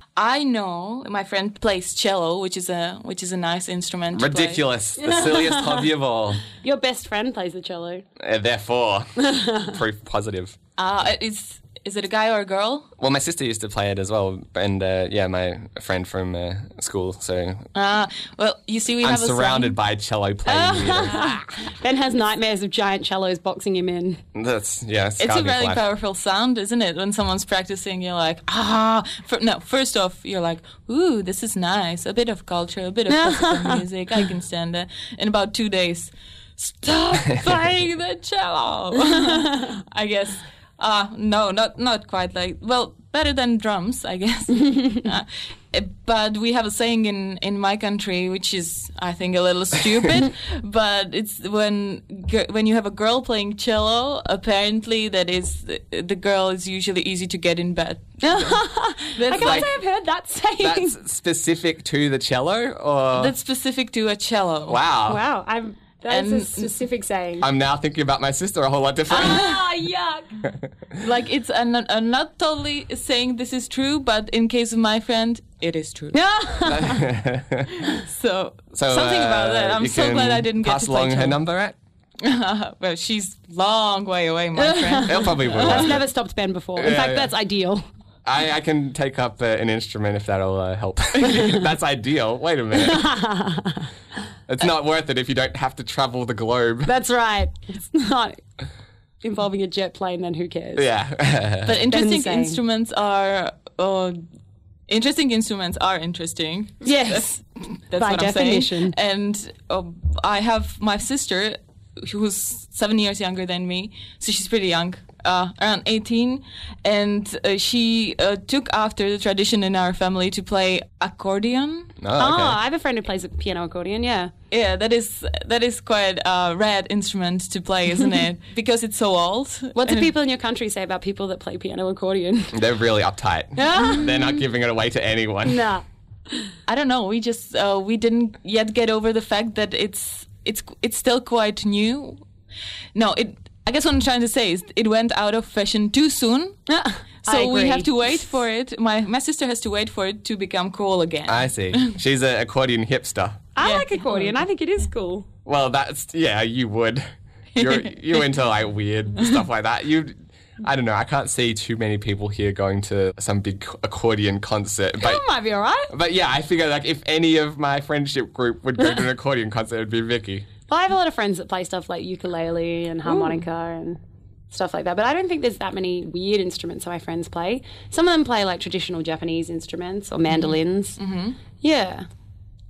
I know my friend plays cello, which is a which is a nice instrument. to play. Ridiculous, the silliest hobby of all. Your best friend plays the cello. Uh, therefore, proof positive. Uh, is is it a guy or a girl? Well, my sister used to play it as well, and uh, yeah, my friend from uh, school. So Uh, well, you see, we I'm have a surrounded by cello playing. weirdos. Ben has nightmares of giant cellos boxing him in. That's yeah. It's, It's gotta a be really life. powerful sound, isn't it? When someone's practicing, you're like, ah. F no, first off, you're like, ooh, this is nice. A bit of culture, a bit of classical music. I can stand it. In about two days, stop playing the cello. I guess. Uh, no, not not quite like. Well, better than drums, I guess. Uh, but we have a saying in, in my country, which is I think a little stupid, but it's when gir- when you have a girl playing cello, apparently that is the, the girl is usually easy to get in bed. I That's can't like say I've heard that saying. That's specific to the cello, or that's specific to a cello. wow. wow, I'm, that is a And- specific saying. I'm now thinking about my sister a whole lot Oh, differently. ah, yuck. Like it's I'm not, I'm not totally saying this is true, but in case of my friend, it is true. So, So, something about uh, that. I'm you so can glad I didn't get pass to play along her cello. number at. Well, she's long way away, my friend. It probably will. That's never stopped Ben before. In Yeah, fact, yeah. that's ideal. I, I can take up uh, an instrument if that'll uh, help. That's ideal. Wait a minute. it's not worth it if you don't have to travel the globe. That's right. It's not involving a jet plane, then who cares? Yeah. But interesting insane. instruments are uh, interesting instruments are interesting. Yes. That's By what definition. I'm saying. And uh, I have my sister, who's seven years younger than me, so she's pretty young, uh, around 18. And uh, she uh, took after the tradition in our family to play accordion. No, Oh, okay. I have a friend who plays a piano accordion, yeah. Yeah, that is that is quite a rare instrument to play, isn't it? because it's so old. What do people in your country say about people that play piano accordion? They're really uptight. Ah, They're not giving it away to anyone. nah. I don't know. We just uh, we didn't yet get over the fact that it's it's it's still quite new. No, it. I guess what I'm trying to say is it went out of fashion too soon. So we have to wait for it. My my sister has to wait for it to become cool again. I see. She's an accordion hipster. I Yeah. like accordion. I think it is cool. Well, that's yeah, you would. You're you into like weird stuff like that. You, I don't know. I can't see too many people here going to some big accordion concert, but. It might be all right. But yeah, I figure like if any of my friendship group would go to an accordion concert, it would be Vicky. Well, I have a lot of friends that play stuff like ukulele and harmonica and stuff like that. But I don't think there's that many weird instruments that my friends play. Some of them play like traditional Japanese instruments or mandolins. Mm-hmm. Yeah.